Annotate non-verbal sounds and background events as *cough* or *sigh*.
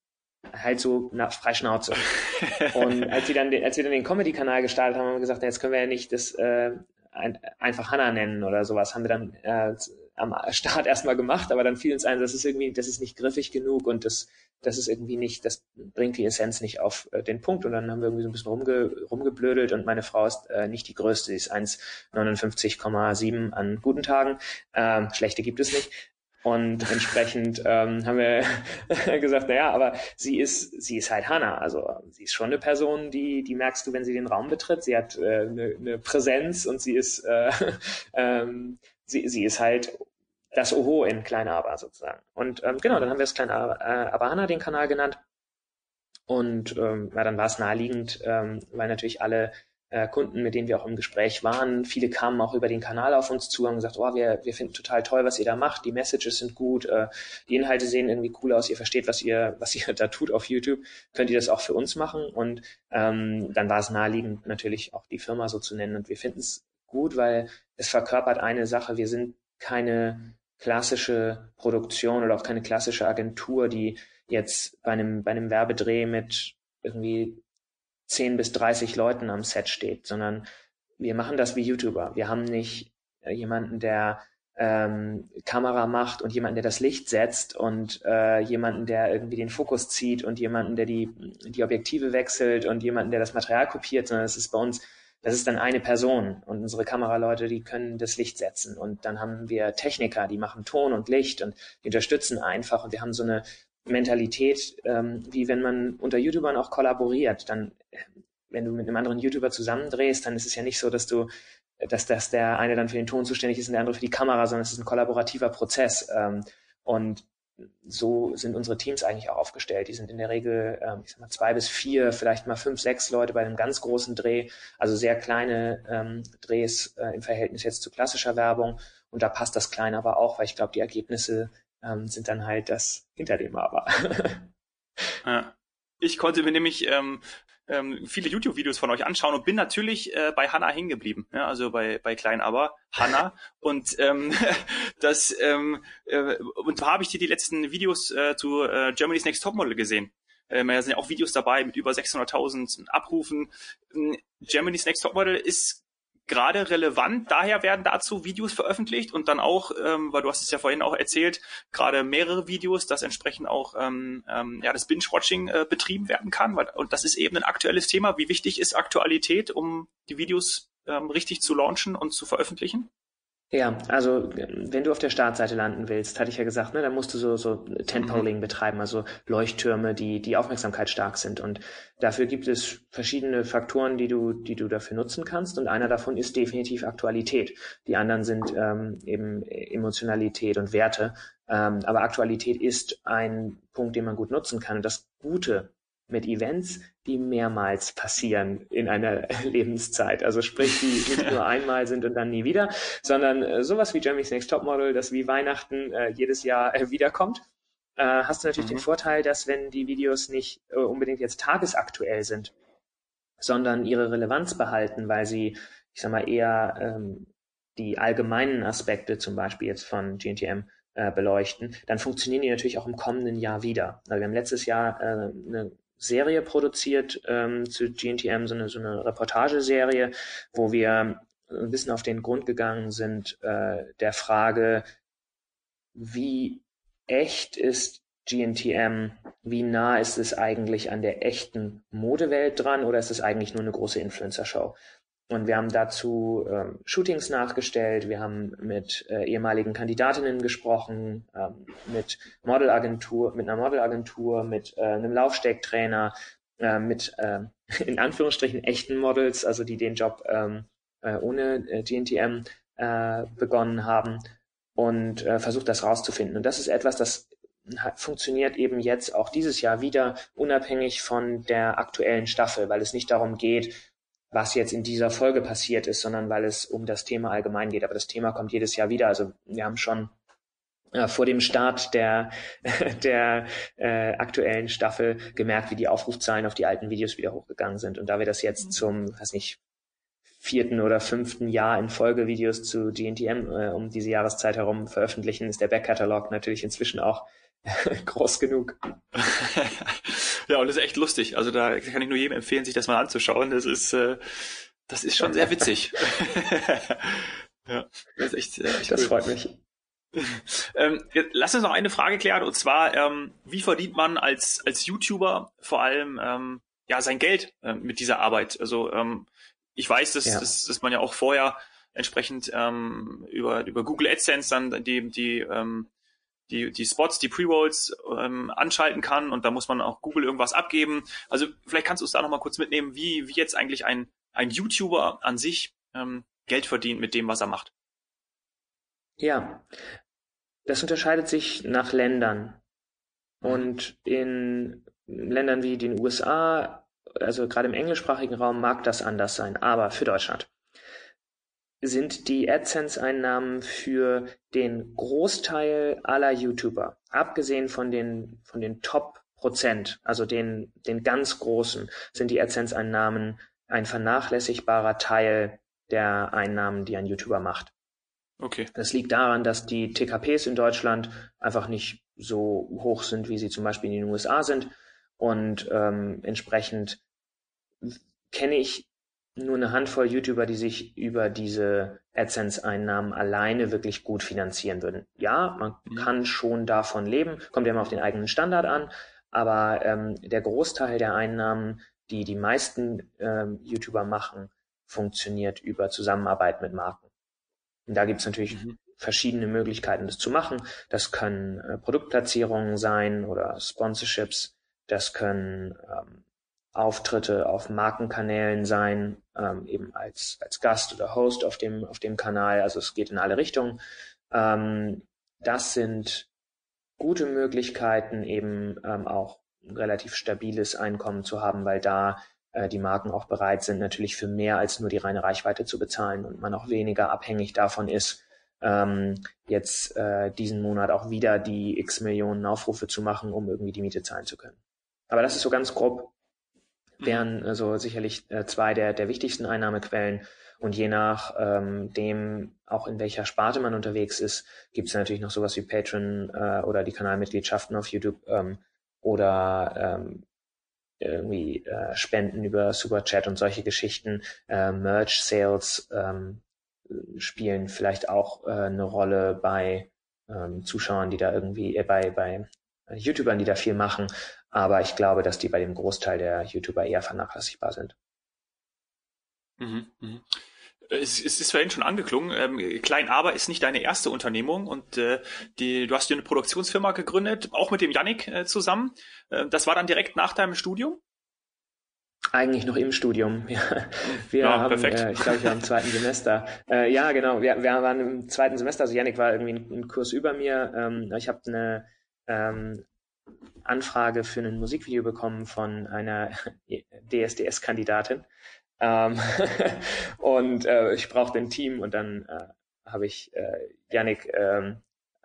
halt so na, frei Schnauze. *laughs* und als wir dann den, als wir dann den Comedy-Kanal gestartet haben, haben wir gesagt, na, jetzt können wir ja nicht das äh, ein, einfach Hanna nennen oder sowas. Haben wir dann äh, am Start erstmal gemacht, aber dann fiel uns ein, das ist irgendwie, das ist nicht griffig genug und das, das ist irgendwie nicht, das bringt die Essenz nicht auf äh, den Punkt. Und dann haben wir irgendwie so ein bisschen rumge, rumgeblödelt und meine Frau ist äh, nicht die größte, sie ist 1,59,7 an guten Tagen. Ähm, schlechte gibt es nicht. Und entsprechend ähm, haben wir *laughs* gesagt, naja, aber sie ist, sie ist halt Hannah. Also sie ist schon eine Person, die, die merkst du, wenn sie den Raum betritt. Sie hat äh, eine, eine Präsenz und sie ist, äh, *laughs* ähm, sie, sie ist halt das Oho in Kleine Aber sozusagen. Und ähm, genau, dann haben wir es Kleine Aber, äh, Abahana den Kanal genannt. Und ähm, ja, dann war es naheliegend, ähm, weil natürlich alle äh, Kunden, mit denen wir auch im Gespräch waren, viele kamen auch über den Kanal auf uns zu und gesagt, oh, wir, wir finden total toll, was ihr da macht, die Messages sind gut, äh, die Inhalte sehen irgendwie cool aus, ihr versteht, was ihr, was ihr *laughs* da tut auf YouTube, könnt ihr das auch für uns machen? Und ähm, dann war es naheliegend, natürlich auch die Firma so zu nennen. Und wir finden es gut, weil es verkörpert eine Sache, wir sind keine klassische Produktion oder auch keine klassische Agentur, die jetzt bei einem, bei einem Werbedreh mit irgendwie 10 bis 30 Leuten am Set steht, sondern wir machen das wie YouTuber. Wir haben nicht äh, jemanden, der ähm, Kamera macht und jemanden, der das Licht setzt und äh, jemanden, der irgendwie den Fokus zieht und jemanden, der die, die Objektive wechselt und jemanden, der das Material kopiert, sondern es ist bei uns, das ist dann eine Person und unsere Kameraleute, die können das Licht setzen. Und dann haben wir Techniker, die machen Ton und Licht und die unterstützen einfach. Und wir haben so eine Mentalität, ähm, wie wenn man unter YouTubern auch kollaboriert, dann wenn du mit einem anderen YouTuber zusammendrehst, dann ist es ja nicht so, dass du dass, dass der eine dann für den Ton zuständig ist und der andere für die Kamera, sondern es ist ein kollaborativer Prozess. Ähm, und so sind unsere Teams eigentlich auch aufgestellt. Die sind in der Regel, ähm, ich sag mal, zwei bis vier, vielleicht mal fünf, sechs Leute bei einem ganz großen Dreh, also sehr kleine ähm, Drehs äh, im Verhältnis jetzt zu klassischer Werbung. Und da passt das Kleine aber auch, weil ich glaube, die Ergebnisse ähm, sind dann halt das hinter dem Aber. *laughs* ja. Ich konnte mir nämlich ähm, ähm, viele YouTube-Videos von euch anschauen und bin natürlich äh, bei Hanna hängen geblieben, ja, also bei, bei Klein Aber, Hanna. *laughs* und ähm, *laughs* das ähm, äh, und da habe ich dir die letzten Videos äh, zu äh, Germany's Next Topmodel gesehen. Ähm, da sind ja auch Videos dabei mit über 600.000 Abrufen. Ähm, Germany's Next Topmodel ist gerade relevant. Daher werden dazu Videos veröffentlicht und dann auch, ähm, weil du hast es ja vorhin auch erzählt, gerade mehrere Videos, dass entsprechend auch ähm, ähm, ja das Binge-Watching äh, betrieben werden kann. Weil, und das ist eben ein aktuelles Thema. Wie wichtig ist Aktualität, um die Videos ähm, richtig zu launchen und zu veröffentlichen? Ja, also wenn du auf der Startseite landen willst, hatte ich ja gesagt, ne, dann musst du so, so Tentpoling mhm. betreiben, also Leuchttürme, die die Aufmerksamkeit stark sind. Und dafür gibt es verschiedene Faktoren, die du, die du dafür nutzen kannst. Und einer davon ist definitiv Aktualität. Die anderen sind ähm, eben Emotionalität und Werte. Ähm, aber Aktualität ist ein Punkt, den man gut nutzen kann. Und das Gute mit Events, die mehrmals passieren in einer *laughs* Lebenszeit. Also sprich, die *laughs* nicht nur einmal sind und dann nie wieder, sondern äh, sowas wie Jeremy's Next Topmodel, das wie Weihnachten äh, jedes Jahr äh, wiederkommt. Äh, hast du natürlich mhm. den Vorteil, dass wenn die Videos nicht äh, unbedingt jetzt tagesaktuell sind, sondern ihre Relevanz behalten, weil sie, ich sag mal, eher ähm, die allgemeinen Aspekte zum Beispiel jetzt von GNTM äh, beleuchten, dann funktionieren die natürlich auch im kommenden Jahr wieder. Also wir haben letztes Jahr eine Serie produziert ähm, zu GNTM, so eine, so eine Reportageserie, wo wir ein bisschen auf den Grund gegangen sind äh, der Frage, wie echt ist GNTM, wie nah ist es eigentlich an der echten Modewelt dran oder ist es eigentlich nur eine große Influencer-Show? Und wir haben dazu ähm, Shootings nachgestellt, wir haben mit äh, ehemaligen Kandidatinnen gesprochen, ähm, mit Modelagentur, mit einer Modelagentur, mit äh, einem Laufstecktrainer, äh, mit äh, *laughs* in Anführungsstrichen echten Models, also die den Job ähm, äh, ohne äh, GNTM äh, begonnen haben und äh, versucht das rauszufinden. Und das ist etwas, das funktioniert eben jetzt auch dieses Jahr wieder unabhängig von der aktuellen Staffel, weil es nicht darum geht, was jetzt in dieser Folge passiert ist, sondern weil es um das Thema allgemein geht. Aber das Thema kommt jedes Jahr wieder. Also wir haben schon äh, vor dem Start der, *laughs* der äh, aktuellen Staffel gemerkt, wie die Aufrufzahlen auf die alten Videos wieder hochgegangen sind. Und da wir das jetzt mhm. zum, weiß nicht, vierten oder fünften Jahr in Folge Videos zu GNTM äh, um diese Jahreszeit herum veröffentlichen, ist der Backkatalog natürlich inzwischen auch *laughs* groß genug. *laughs* ja, und das ist echt lustig. Also da kann ich nur jedem empfehlen, sich das mal anzuschauen. Das ist, äh, das ist schon sehr witzig. *laughs* ja, das ist echt, äh, echt Das cool. freut mich. ähm, lass uns noch eine Frage klären und zwar, ähm, wie verdient man als, als YouTuber vor allem ähm, ja sein Geld äh, mit dieser Arbeit? Also ähm, ich weiß, dass, ja. dass, dass man ja auch vorher entsprechend ähm, über, über Google AdSense dann die, die ähm, die, die Spots, die Pre-Rolls ähm, anschalten kann und da muss man auch Google irgendwas abgeben. Also vielleicht kannst du uns da nochmal kurz mitnehmen, wie, wie jetzt eigentlich ein, ein YouTuber an sich ähm, Geld verdient mit dem, was er macht. Ja, das unterscheidet sich nach Ländern. Und in Ländern wie den USA, also gerade im englischsprachigen Raum, mag das anders sein, aber für Deutschland sind die AdSense-Einnahmen für den Großteil aller YouTuber, abgesehen von den, von den Top Prozent, also den, den ganz großen, sind die AdSense-Einnahmen ein vernachlässigbarer Teil der Einnahmen, die ein YouTuber macht. Okay. Das liegt daran, dass die TKPs in Deutschland einfach nicht so hoch sind, wie sie zum Beispiel in den USA sind. Und ähm, entsprechend kenne ich nur eine Handvoll YouTuber, die sich über diese AdSense-Einnahmen alleine wirklich gut finanzieren würden. Ja, man mhm. kann schon davon leben, kommt ja immer auf den eigenen Standard an, aber ähm, der Großteil der Einnahmen, die die meisten ähm, YouTuber machen, funktioniert über Zusammenarbeit mit Marken. Und da gibt es natürlich mhm. verschiedene Möglichkeiten, das zu machen. Das können äh, Produktplatzierungen sein oder Sponsorships. Das können ähm, Auftritte auf Markenkanälen sein, ähm, eben als, als Gast oder Host auf dem, auf dem Kanal. Also es geht in alle Richtungen. Ähm, das sind gute Möglichkeiten, eben ähm, auch ein relativ stabiles Einkommen zu haben, weil da äh, die Marken auch bereit sind, natürlich für mehr als nur die reine Reichweite zu bezahlen und man auch weniger abhängig davon ist, ähm, jetzt äh, diesen Monat auch wieder die x Millionen Aufrufe zu machen, um irgendwie die Miete zahlen zu können. Aber das ist so ganz grob Mhm. wären also sicherlich äh, zwei der, der wichtigsten Einnahmequellen. Und je nach ähm, dem, auch in welcher Sparte man unterwegs ist, gibt es natürlich noch sowas wie Patreon äh, oder die Kanalmitgliedschaften auf YouTube ähm, oder ähm, irgendwie äh, Spenden über Superchat und solche Geschichten. Äh, Merch-Sales ähm, spielen vielleicht auch äh, eine Rolle bei ähm, Zuschauern, die da irgendwie, äh, bei, bei YouTubern, die da viel machen. Aber ich glaube, dass die bei dem Großteil der YouTuber eher vernachlässigbar sind. Mhm, mh. Es, es ist vorhin schon angeklungen, ähm, Klein Aber ist nicht deine erste Unternehmung und äh, die, du hast dir eine Produktionsfirma gegründet, auch mit dem Yannick äh, zusammen. Äh, das war dann direkt nach deinem Studium? Eigentlich noch im Studium. *laughs* Ja, wir ja, haben, äh, ich glaube, ich war im zweiten Semester. Äh, ja, genau. Wir, wir waren im zweiten Semester. Also Yannick war irgendwie ein, Kurs über mir. Ähm, ich habe eine ähm, Anfrage für ein Musikvideo bekommen von einer *laughs* DSDS-Kandidatin. Ähm, *laughs* und äh, ich brauchte ein Team und dann äh, habe ich äh, Yannick ähm,